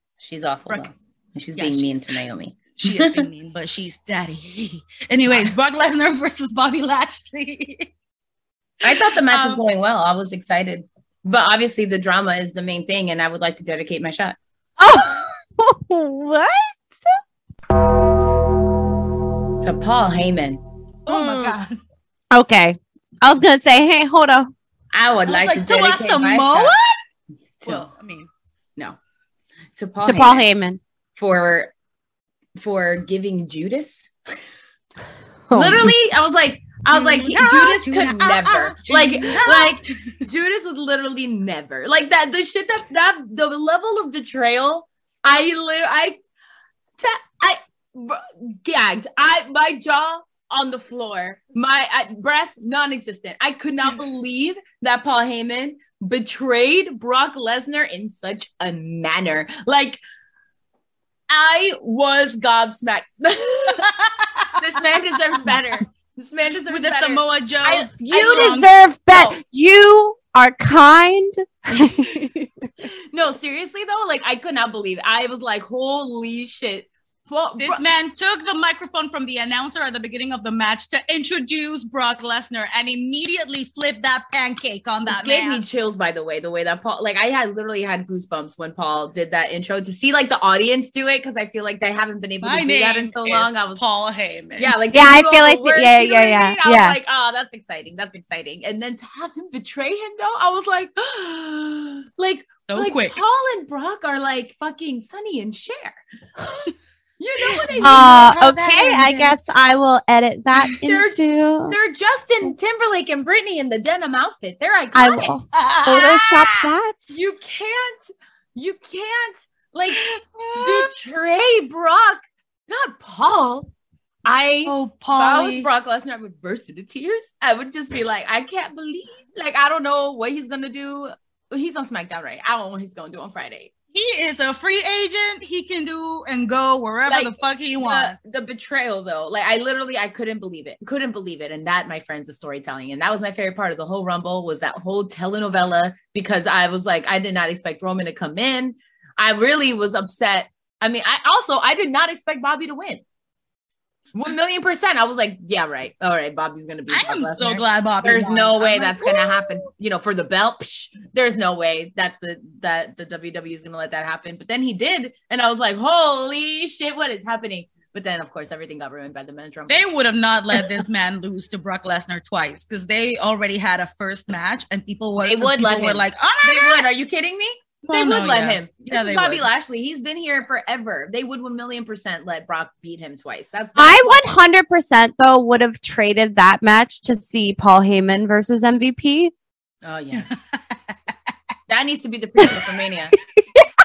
She's awful. Brooke. Though. And She's Yeah, being she- mean to Naomi. she is being mean, but she's daddy. Anyways, Brock Lesnar versus Bobby Lashley. I thought the match was Um, going well. I was excited. But obviously the drama is the main thing and I would like to dedicate my shot. Oh, what? To Paul Heyman. oh my Mm. God. Okay, I was gonna say, hey, hold on. I would I was Oh, like, like, to "Do I dedicate my Samoa?" shot to, Well, I mean, to Paul to Heyman Paul Heyman. for for giving Judas. Oh. Literally, I was like, I was like, he- Judas, Judas Judas, could ah, never. ah, Like, Judas. like Judas would literally never. Like that the shit that that the level of betrayal, I literally I ta- I br- gagged. I my jaw on the floor, my I, breath non-existent. I could not believe that Paul Heyman betrayed Brock Lesnar in such a manner. Like I was gobsmacked. this man deserves better. This man deserves with the better. Samoa Joe. I- You I- um, deserve better. No. You are kind. Uh, no, seriously though, like I could not believe. It. I was like, "Holy shit!" Well, This man took the microphone from the announcer at the beginning of the match to introduce Brock Lesnar and immediately flipped that pancake on Which that gave man. me chills, by the way, the way that Paul, like, I had literally had goosebumps when Paul did that intro to see like the audience do it because I feel like they haven't been able My to do that name in so is long. I was, Paul Heyman. yeah, like, Yeah, they I do feel all the like the- yeah, you know yeah, what I yeah, mean? I was yeah. like, oh, that's exciting, that's exciting, and then to have him betray him though, I was like, like, so like Oh, quick. Paul and Brock are like fucking Sunny and Cher. you know what I mean? Uh, How that okay, I ended. guess I will edit that They're- into. They're Justin Timberlake and Britney in the denim outfit. They're iconic. I will Photoshop that. you can't you can't like betray Brock, not Paul. I Oh, if I was Paulie. Brock Lesnar, I would burst into tears. I would just be like, I can't believe, like, I don't know what he's gonna do. He's on SmackDown, right? I don't know what he's gonna do on Friday. He is a free agent. He can do and go wherever Like, uh, the fuck he The, wants. the betrayal, though, like, I literally, I couldn't believe it. Couldn't believe it. And that, my friends, is storytelling. And that was my favorite part of the whole Rumble was that whole telenovela because I was like, I did not expect Roman to come in. I really was upset. I mean, I also I did not expect Bobby to win. One million percent. I was like, yeah, right. All right, Bobby's gonna be. I Brock am so Lesnar. glad Bobby. There's won. no I'm way like, that's "Woo!" gonna happen. You know, for the belt, psh, there's no way that the that the WWE is gonna let that happen. But then he did, and I was like, holy shit, what is happening? But then, of course, everything got ruined by the men's rumble. They would have not let this man lose to Brock Lesnar twice because they already had a first match and people were They would people let were him. like, oh my They would. Are you kidding me? They Oh, would no, let yeah. him. Yeah, this they is Bobby would. Lashley. He's been here forever. They would one million percent let Brock beat him twice. That's I 100% though would have traded that match to see Paul Heyman versus MVP. Oh yes. that needs to be the pre-show for Mania.